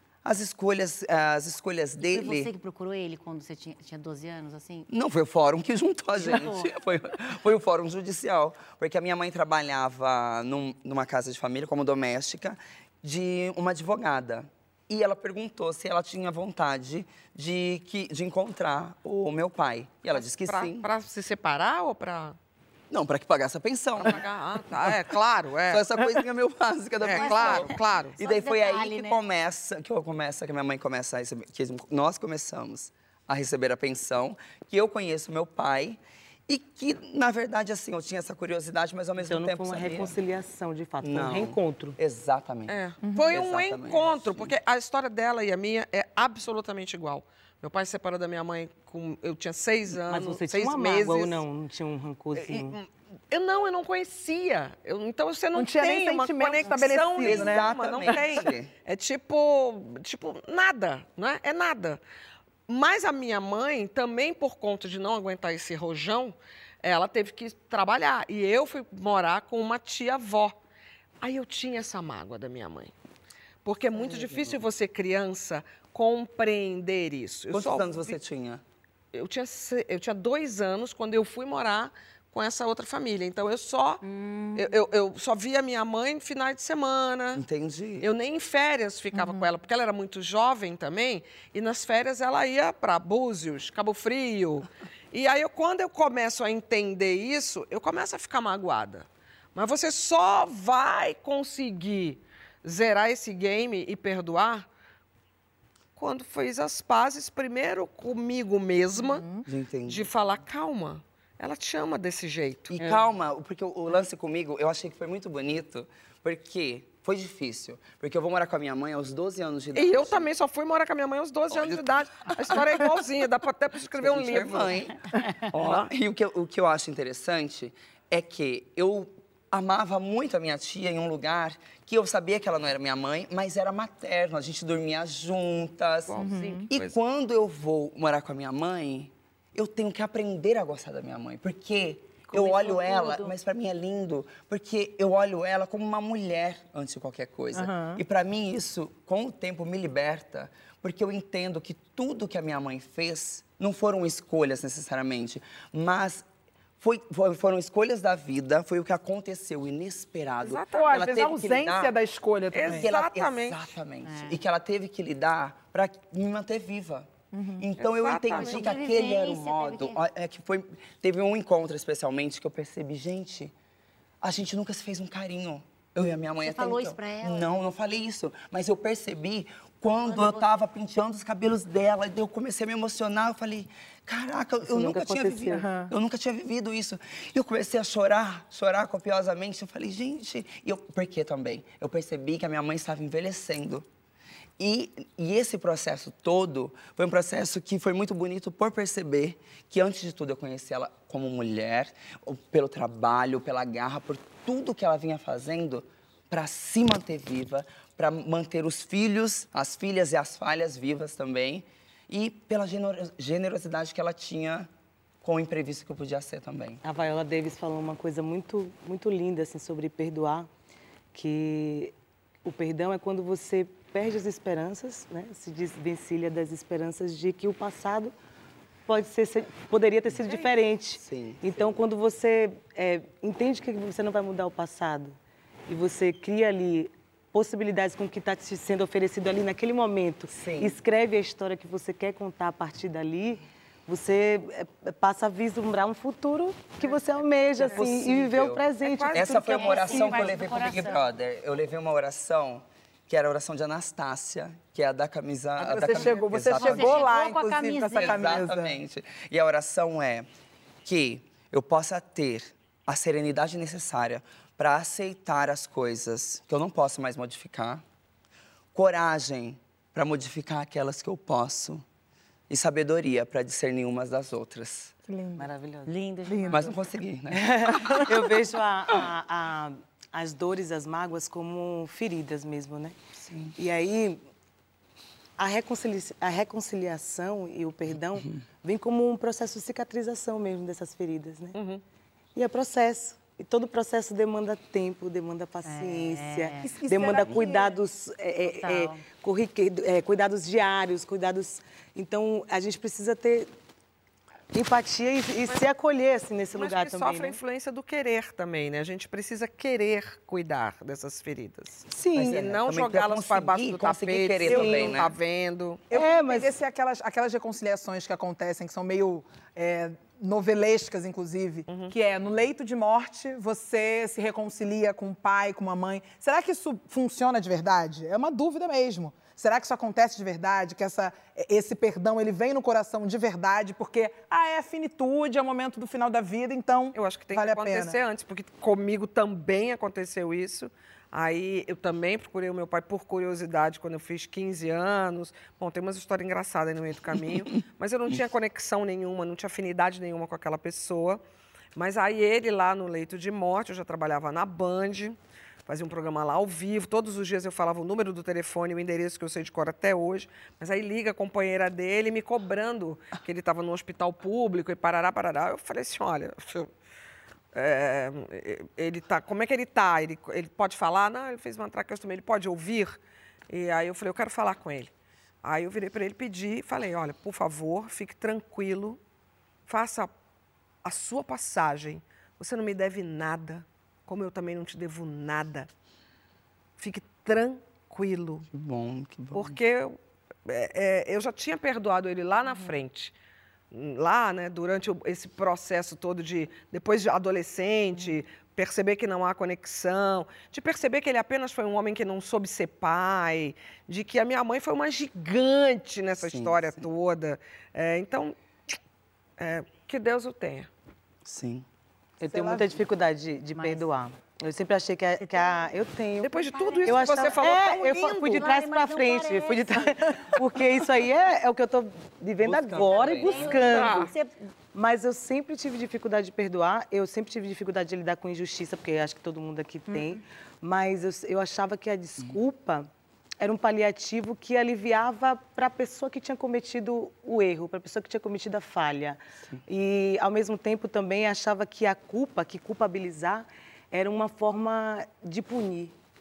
as escolhas, as escolhas Foi dele. você que procurou ele quando você tinha, tinha 12 anos, assim? Não, foi o fórum que juntou a gente. Foi, foi o fórum judicial. Porque a minha mãe trabalhava num- numa casa de família como doméstica de uma advogada. E ela perguntou se ela tinha vontade de, que, de encontrar o meu pai. E ela disse que pra, sim. Pra se separar ou pra, Não, para que pagasse a pensão. pra pagar? Ah, tá. É, claro, é. Só essa coisinha meio básica da É, pensão. claro, claro. E daí foi detalhe, aí que né? começa, que eu começa, que a minha mãe começa a receber, que nós começamos a receber a pensão, que eu conheço meu pai e que, na verdade, assim, eu tinha essa curiosidade, mas ao mesmo Então não tempo foi uma sabia. reconciliação, de fato, foi Não. um reencontro. Exatamente. É. Foi um Exatamente. encontro, porque a história dela e a minha é absolutamente igual. Meu pai se separou da minha mãe com. Eu tinha seis anos. Mas você seis tinha uma meses. mágoa ou não? Não tinha um rancorzinho? Eu não, eu não conhecia. Eu- então você não, Não tinha nem tem uma sentimento conexão estabelecido, né? nenhuma, não tem. É tipo, tipo nada, né? É nada. Mas a minha mãe também por conta de não aguentar esse rojão, ela teve que trabalhar e eu fui morar com uma tia-avó. Aí eu tinha essa mágoa da minha mãe. Porque é muito difícil você criança compreender isso. Eu Quantos só anos você tinha? eu tinha, eu tinha dois anos quando eu fui morar com essa outra família. Então eu só eu, eu, eu só via minha mãe em finais de semana. Entendi. Eu nem em férias ficava com ela, porque ela era muito jovem também, e nas férias ela ia para Búzios, Cabo Frio. E aí, eu, quando eu começo a entender isso, eu começo a ficar magoada. Mas você só vai conseguir zerar esse game e perdoar quando fez as pazes primeiro comigo mesma, Entendi. de falar, calma, ela te ama desse jeito. E calma, porque o, o lance comigo, eu achei que foi muito bonito, porque foi difícil. Porque eu vou morar com a minha mãe aos 12 anos de idade. E eu também só fui morar com a minha mãe aos 12 anos de idade. A história é igualzinha, dá pra- até para escrever um é livro. mãe. Ó, e o que, eu- o que eu acho interessante é que eu amava muito a minha tia em um lugar que eu sabia que ela não era minha mãe, mas era materno. A gente dormia juntas. Igualzinho. E Pois é. quando eu vou morar com a minha mãe, eu tenho que aprender a gostar da minha mãe. Porque eu Começou olho ela, tudo. mas para mim é lindo, porque eu olho ela como uma mulher antes de qualquer coisa. E para mim isso, com o tempo, me liberta, porque eu entendo que tudo que a minha mãe fez não foram escolhas necessariamente, mas foi- foi- foram escolhas da vida, foi o que aconteceu, inesperado. Exatamente. Ela vezes a teve que ausência lidar- da escolha também. que ela- Exatamente. exatamente. E que ela teve que lidar para me manter viva. Então eu entendi que aquele era o modo. teve que- ó, É que foi, teve um encontro especialmente que eu percebi, gente, a gente nunca se fez um carinho. Eu e a minha mãe Você até falou então. isso pra ela? Não, não falei isso. Mas eu percebi quando, Quando eu tava penteando os cabelos dela, e eu comecei a me emocionar. Eu falei, caraca, eu Isso nunca, nunca tinha vivido. Eu nunca tinha vivido isso. E eu comecei a chorar, chorar copiosamente. Eu falei, gente, e eu, por quê também? Eu percebi que a minha mãe estava envelhecendo. E, e esse processo todo foi um processo que foi muito bonito por perceber que, antes de tudo, eu conheci ela como mulher, pelo trabalho, pela garra, por tudo que ela vinha fazendo para se manter viva, para manter os filhos, as filhas e as falhas vivas também, e pela genero- generosidade que ela tinha com o imprevisto que podia ser também. A Viola Davis falou uma coisa muito, muito linda assim, sobre perdoar, que o perdão é quando você perde as esperanças, né? se desvencilha das esperanças de que o passado pode ser, ser- poderia ter sido diferente. Sim, Então, quando você é, entende que você não vai mudar o passado e você cria ali possibilidades com o que está te sendo oferecido ali naquele momento, Sim. escreve a história que você quer contar a partir dali, você é, passa a vislumbrar um futuro que você almeja, assim, e viver o presente. É Essa foi uma é oração que eu levei do pro Big. Brother. Eu levei uma oração que era a oração de Anastácia, que é a da camisa. a da Você cami- chegou, você Exatamente. chegou Você lá, chegou com a inclusive, com essa camiseta. camisa. Exatamente. E a oração é que eu possa ter a serenidade necessária para aceitar as coisas que eu não posso mais modificar, coragem para modificar aquelas que eu posso e sabedoria para discernir umas das outras. Que lindo. Maravilhoso. Lindo. Mas não consegui, né? Eu vejo a- a- a- as dores, as mágoas como feridas mesmo, né? Sim. E aí, a, reconcilia- a reconciliação e o perdão vem como um processo de cicatrização mesmo dessas feridas, né? E é processo. E todo processo demanda tempo, demanda paciência, e demanda cuidados, é, é, é, é, cuidados diários, cuidados... Então, a gente precisa ter empatia e, e se acolher assim, nesse Mas lugar que também, sofre a né? influência do querer também, né? A gente precisa querer cuidar dessas feridas. Sim, Mas E é, não também pra jogá-las para baixo do tapete, querer eu também, não né? tá vendo. Eu É, é, mas- mas... se aquelas, aquelas reconciliações que acontecem, que são meio é, novelescas, inclusive, que é no leito de morte, você se reconcilia com o pai, com a mãe. Será que isso funciona de verdade? É uma dúvida mesmo. Será que isso acontece de verdade? Que essa, esse perdão ele vem no coração de verdade? Porque, ah, é a finitude, é o momento do final da vida, então Eu acho que tem vale que acontecer antes, porque comigo também aconteceu isso. Aí eu também procurei o meu pai por curiosidade quando eu fiz 15 anos. Bom, tem umas histórias engraçadas aí no meio do caminho, mas eu não tinha conexão nenhuma, não tinha afinidade nenhuma com aquela pessoa. Mas aí ele lá no leito de morte, eu já trabalhava na Band, fazia um programa lá ao vivo. Todos os dias eu falava o número do telefone, o endereço que eu sei de cor até hoje. Mas aí liga a companheira dele me cobrando que ele estava no hospital público e parará, parará. Eu falei assim, olha, é, ele tá, como é que ele tá? Ele, ele pode falar? Não, ele fez uma traqueostomia, ele pode ouvir? E aí eu falei, eu quero falar com ele. Aí eu virei para ele pedir, falei, olha, por favor, fique tranquilo, faça a sua passagem. Você não me deve nada, como eu também não te devo nada. Fique tranquilo. Que bom, que bom. Porque eu, é, é, eu já tinha perdoado ele lá na frente. Lá, né, durante esse processo todo de. Depois de adolescente, perceber que não há conexão, de perceber que ele apenas foi um homem que não soube ser pai, de que a minha mãe foi uma gigante nessa Sim, história sim. toda. É, então, é, que Deus o tenha. Sim. Eu tenho muita dificuldade de, de perdoar. Eu sempre achei que a, que a- eu tenho. Depois de tudo isso eu que você falou, é, tão eu lindo. fui de trás mas pra não frente, fui de trás, porque isso aí é, é o que eu tô vivendo Buscando agora e também, né? buscando. Você- Mas eu sempre tive dificuldade de perdoar, eu sempre tive dificuldade de lidar com injustiça, porque acho que todo mundo aqui tem. Mas eu, eu achava que a desculpa era um paliativo que aliviava para a pessoa que tinha cometido o erro, para a pessoa que tinha cometido a falha. E, ao mesmo tempo, também achava que a culpa, que culpabilizar, era uma forma de punir